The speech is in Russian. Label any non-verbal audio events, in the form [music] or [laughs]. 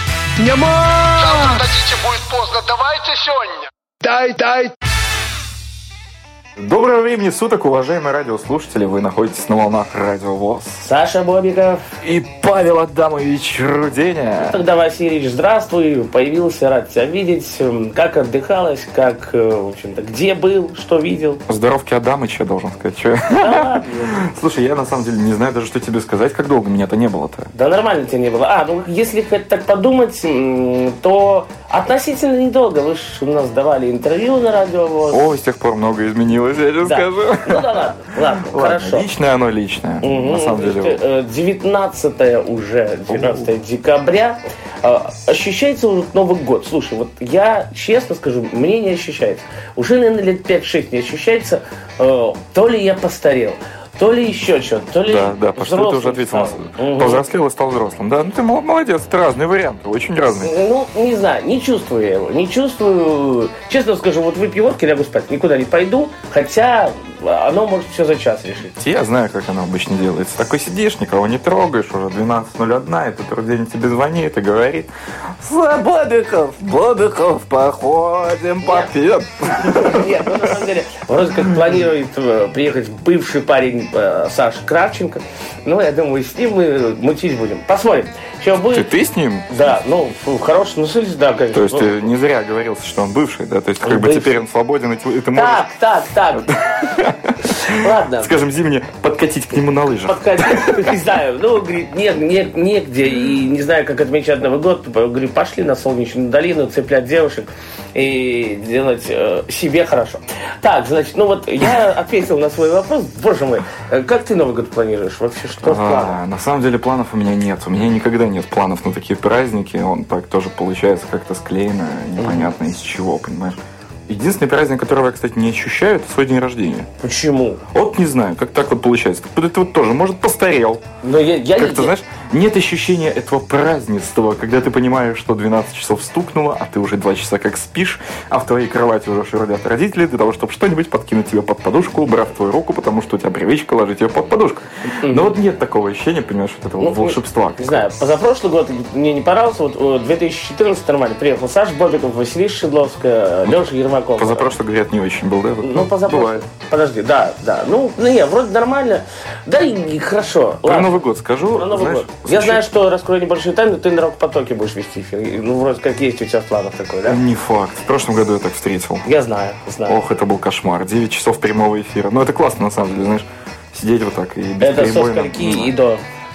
Нема! Дадите будет поздно, давайте сегодня. Дай, дай! Доброго времени суток, уважаемые радиослушатели. Вы находитесь на волнах Радио ВОЗ. Саша Бобиков. И Павел Адамович Руденя. Тогда, Васильевич, здравствуй. Появился, рад тебя видеть. М, Как отдыхалось, как, э, в общем-то, где был, что видел. Здоровки Адамыча, должен сказать. Чё? Да, Слушай, я на самом деле не знаю даже, что тебе сказать. Как долго меня-то не было-то? да нормально тебе не было. А, ну если хоть так подумать, м, то относительно недолго. Вы же у нас давали интервью на радио. вот. О, с тех пор многое изменилось, я тебе Да. скажу. Ну да ладно, ладно, Ладно, хорошо. личное оно личное, Мгм. на самом деле. Э, 19 уже, 19 декабря. Э, Ощущается уже Новый год. Слушай, вот я честно скажу, мне не ощущается. Уже, наверное, лет 5-6 не ощущается. Э, То ли я постарел, то ли еще что, то ли Да, да, потому что ты взрослым уже ответил. стал. на- Мгм. Повзрослел и стал взрослым. Да, ну ты мол- молодец, это разные варианты, очень разные. Ну, не знаю, не чувствую я его, не чувствую. Честно скажу, вот выпью водки, лягу спать, никуда не пойду, хотя оно может все за час решить. Я знаю, как оно обычно делается. Такой сидишь, никого не трогаешь, уже 12.01, и тут Рудень тебе звонит и говорит «Са, Бобиков, Бобиков, походим, попьем». Нет, ну, на самом деле, вроде как планирует э, приехать бывший парень э, Саша Кравченко. Ну, я думаю, с ним мы мутить будем. Посмотрим, что Ты, будет. ты с ним? Да, ну, фу, хорош, ну, смысле, да, конечно. То есть Ну, ты не зря говорился, что он бывший, да? То есть Он как бы бывший. теперь он свободен, и ты и ты можешь, Так, так, так. [laughs] Ладно. скажем, зимне подкатить к нему на лыжах. Подходи, [laughs] не знаю, ну, говорит, нет, нет, негде, и не знаю, как отмечать Новый год. Говорю, пошли на Солнечную долину цеплять девушек и делать э, себе хорошо. Так, значит, ну [laughs] вот я ответил на свой вопрос. Боже мой, э, как ты Новый год планируешь? Вообще, что в планах? А, на самом деле планов у меня нет. У меня никогда нет планов на такие праздники. Он так тоже получается как-то склеено, непонятно из чего, понимаешь? Единственный праздник, которого я, кстати, не ощущаю, это свой день рождения. Почему? Вот не знаю, как так вот получается. Вот это вот тоже, может, постарел. Ну, я, я, Как-то, я- знаешь, нет ощущения этого празднества, когда ты понимаешь, что 12 часов стукнуло, а ты уже 2 часа как спишь, а в твоей кровати уже шердят родители для того, чтобы что-нибудь подкинуть тебе под подушку, убрав твою руку, потому что у тебя привычка ложить ее под подушку. Но вот нет такого ощущения, понимаешь, вот этого Ну, волшебства. Не знаю, позапрошлый год мне не понравился. Вот э, 2014 нормально приехал Саша Бобиков, Василиса Шедловская, Леша Ермаков. Позапрошлый, говорят, не очень был, да? Вот, Ну, позапрошлый. Бывает. Подожди, да, да. Ну, ну, не, вроде нормально. Да и и хорошо. Про ладно. Новый год скажу. Про Новый знаешь, год. Я звучит- знаю, что раскрою небольшую тайну, ты на рок-потоке будешь вести эфир. И, Ну, вроде как есть у тебя в планах такой, да? Не факт. В прошлом году я так встретил. Я знаю, знаю. Ох, это был кошмар. 9 часов прямого эфира. Ну, это классно, на самом деле, знаешь, сидеть вот так и без Это со перебоя. скольки и до...